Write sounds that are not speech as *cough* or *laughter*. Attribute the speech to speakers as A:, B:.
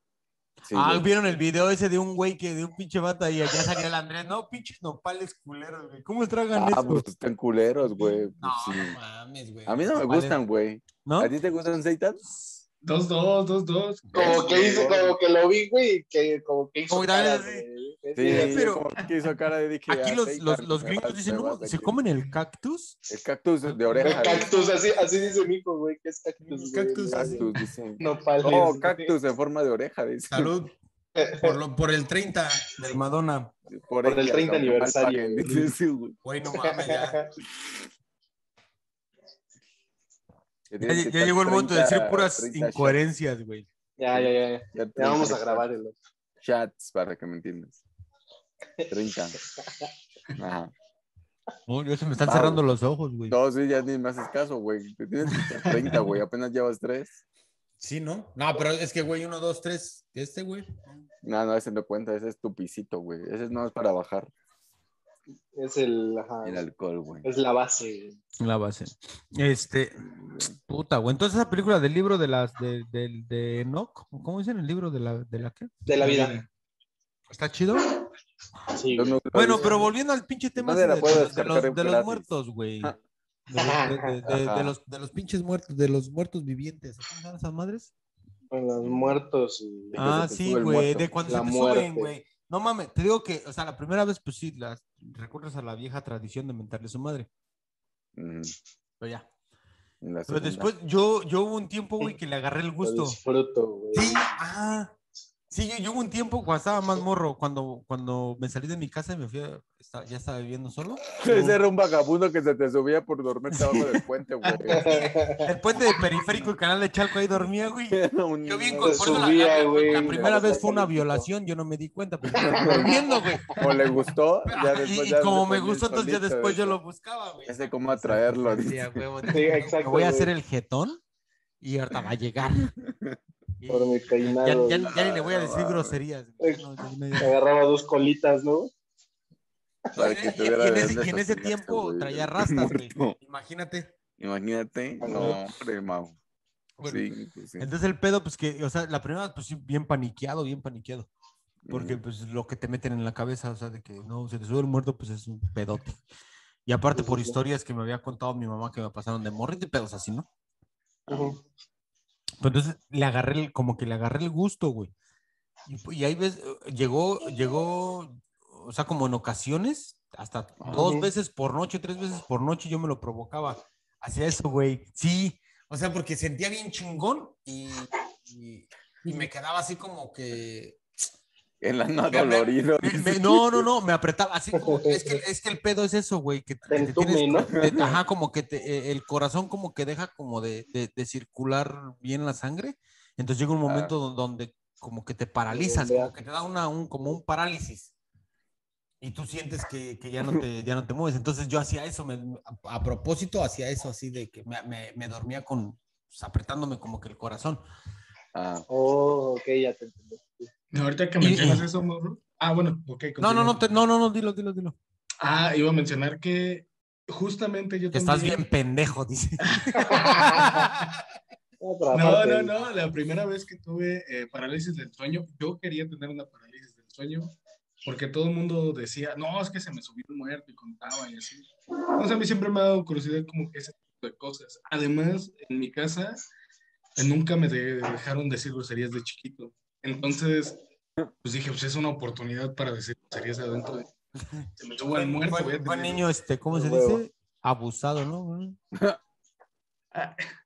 A: Sí,
B: ah,
A: güey.
B: vieron el video ese de un güey que de un pinche bata y allá salió el Andrés. No, pinches nopales culeros, güey. ¿Cómo tragan
A: Ah,
B: eso?
A: pues están culeros, güey.
B: no,
A: Sí.
B: no mames, güey.
A: A mí no me
B: Nopales,
A: gustan, güey.
B: ¿No?
A: ¿A ti te gustan seitan?
C: Dos, dos, dos, dos. Este,
D: Como que hizo,
C: Dos,
D: como que lo vi, güey, y que como que hizo.
B: Como que también
D: caras,
B: así.
D: güey. Es
A: Sí,
D: de-
B: pero-
A: pero. que hizo cara de dije,
B: Aquí
A: ah,
B: los,
A: seitan,
B: los, los
A: me
B: gringos
A: vas-
B: dicen,
A: me
B: "No,
A: vas de
B: ¿se
A: aquí".
B: comen el cactus?
A: El cactus de
D: de
A: oreja. güey.
D: *laughs* cactus, así, así dice mi hijo, güey, que es cactus. güey,
B: Cactus,
D: no-
B: así.
A: Cactus,
B: *laughs*
A: dicen.
D: Nopales.
A: Oh,
D: güey.
A: cactus en forma de oreja, dice.
B: *laughs*
A: *laughs*
B: Salud. Por, lo- por el 30 del Madonna.
D: Por el
A: ella,
D: 30
A: aunque mal
D: aniversario,
A: paguen,
D: güey.
A: dice, sí, güey.
B: Güey, no mames, ya.
A: *laughs* Que
B: Ya,
A: tienen que
B: ya
A: estar
B: llegó el momento de decir
A: 30,
B: puras
A: 30 shots,
B: incoherencias, güey.
D: Ya, ya, ya.
A: ya
D: Ya
A: 30
D: vamos a
A: shots,
D: grabar el otro.
A: Shots, para que me entiendas. 30. Ajá.
B: No, yo se me están
A: Wow.
B: cerrando los ojos, güey.
A: No, sí, ya ni me haces caso, güey. Te tienes que echar 30, güey. Apenas llevas 3.
B: Sí, ¿no? No, pero es que, güey, uno, dos, tres. Este, güey.
A: No, no, ese no cuenta. Ese es tu pisito, güey. Ese es más para bajar
D: Es el. Ajá,
A: el alcohol, güey.
D: es la base, güey.
B: La base. Este, puta, güey. Entonces, esa película del libro de las, de, del de Enoch, ¿cómo dicen el libro de la, de la qué?
D: De la vida.
B: ¿Está chido?
D: Sí,
A: Yo
D: güey.
A: no-
B: Bueno, pero volviendo al pinche tema
A: ¿Dónde
B: ese
A: la
B: de,
A: puedo
B: de- de
A: descargar
B: los,
A: en
B: de los
A: gratis?
B: muertos, güey. De los, de- de- de- de
A: Ajá.
B: los- de los pinches muertos, de los muertos vivientes. ¿Cómo se llaman esas madres?
D: Con los muertos. y-
A: que
B: Ah,
A: se te
B: sí,
A: sube el
B: güey,
A: muerto.
B: de cuando
D: La
B: se te suben,
D: muerte.
B: güey. No mames, te digo que, o sea, la primera vez, pues sí, las, recurres a la vieja tradición de mentarle a su madre,
A: Ujú.
B: pero ya.
A: En la
B: Pero
A: segunda. *laughs*
B: después, yo, yo hubo un tiempo, güey, que le agarré el
D: Lo
B: gusto.
D: disfruto, güey.
B: Sí, ah, sí, yo, yo hubo un tiempo cuando estaba más morro, cuando, cuando me salí de mi casa y me fui, a- esta- ya estaba viviendo solo.
A: Ese era un vagabundo que se te subía por dormirte abajo
B: *laughs*
A: del puente, güey.
B: El puente de periférico y canal de Chalco ahí dormía, güey.
A: Era un-
B: Yo bien
A: no,
B: con
D: Se
B: por eso la-
D: subía,
B: la-
D: güey,
B: La
D: de
B: primera
D: la
B: vez fue una
D: Periférico.
B: violación, yo no me di cuenta, pero estaba durmiendo, güey.
A: O le
B: *laughs*
A: gustó, ya
B: Y-
A: después
B: y,
A: ya
B: como
A: se
B: me
A: ponía
B: gustó, entonces ya
A: solito,
B: después yo
A: dice,
B: lo buscaba, güey.
A: Ya sé cómo atraerlo.
B: Sí,
A: dice.
B: a huevo,
D: Sí,
B: dije,
D: exacto,
B: "Me voy a
D: güey.
B: hacer el jetón Y ahorita va a llegar. Y
D: Por mi
B: ya,
D: peinado.
B: ya- ya ni le voy a
A: Ah,
B: decir
A: va.
B: groserías.
D: Ex-
B: No, ya me-
D: Agarraba dos colitas, ¿no?
A: Para que
B: Y-
A: te
B: y
A: viera
B: en
A: de
B: ese-
A: dónde
B: y en ese
A: sacaste,
B: tiempo
A: güey, *laughs*
B: traía
A: del
B: rastas, güey.
A: muerto.
B: Imagínate.
A: Imagínate. No, hombre, Mau.
B: Bueno,
A: sí, pues sí.
B: Entonces el pedo, pues que, o sea, la primera, vez, pues sí, bien paniqueado, bien paniqueado. Porque
A: Ujú.
B: pues lo que te meten en la cabeza, o sea, de que no, se te sube el muerto, pues es un pedote. Y aparte
D: Sí, sí,
B: por
D: sí.
B: historias que me había contado mi mamá que me pasaron de morrito y pedos así, ¿no? Ah.
D: Ujú.
B: Pero entonces le agarré, el- como que le agarré el gusto, güey. Y, y ahí ves, eh, llegó, llegó, o sea, como en ocasiones, hasta dos
D: Ujú.
B: veces por noche, tres veces por noche, yo me lo provocaba. Hacía eso, güey. Sí, o sea, porque sentía bien chingón y, y- y me quedaba así como que.
A: El ano
B: Me- me-
A: dolorido. *laughs*
B: me- me- no, no, no, me apretaba así como. Es que, es que el pedo es eso, güey. Que, que
D: Te
B: te tienes-
D: entume, ¿no?
B: te- ajá, como que te- eh, el corazón como que deja como de, de- de circular bien la sangre. Entonces llega un momento don- donde como que te paralizas, como que te da una, un, como un parálisis. Y tú sientes que, que ya, no te, ya no te mueves. Entonces yo hacía eso, me- a, a propósito hacía eso así de que me, me- me dormía con pues, apretándome como que el corazón.
A: Ah,
D: *laughs* Oh, ok, ya te entendí.
C: Ahorita que
B: Y-
C: mencionas eso, morro. Ah, bueno, ok.
B: No, no,
C: continúa.
B: no, te- no, no, no, dilo, dilo, dilo.
C: Ah, iba a mencionar que justamente yo
B: Que estás
C: también.
B: bien pendejo, dice.
D: Otra
C: No,
D: parte.
C: no, no. La primera vez que tuve eh, parálisis del sueño, yo quería tener una parálisis del sueño porque todo el mundo decía, no, es que se me subió el muerto y contaba y así. Entonces a mí siempre me ha dado curiosidad como que ese tipo de cosas. Además, en mi casa eh, nunca me de- dejaron decir groserías de chiquito. Entonces, pues dije, pues es una oportunidad para decir groserías adentro. de- Se me subió el muerto. eh, voy
B: Fue,
C: a
B: fue
C: tener-
B: niño, este, ¿cómo se
D: Huevo.
B: dice? Abusado, ¿no?
D: *laughs*
B: güey?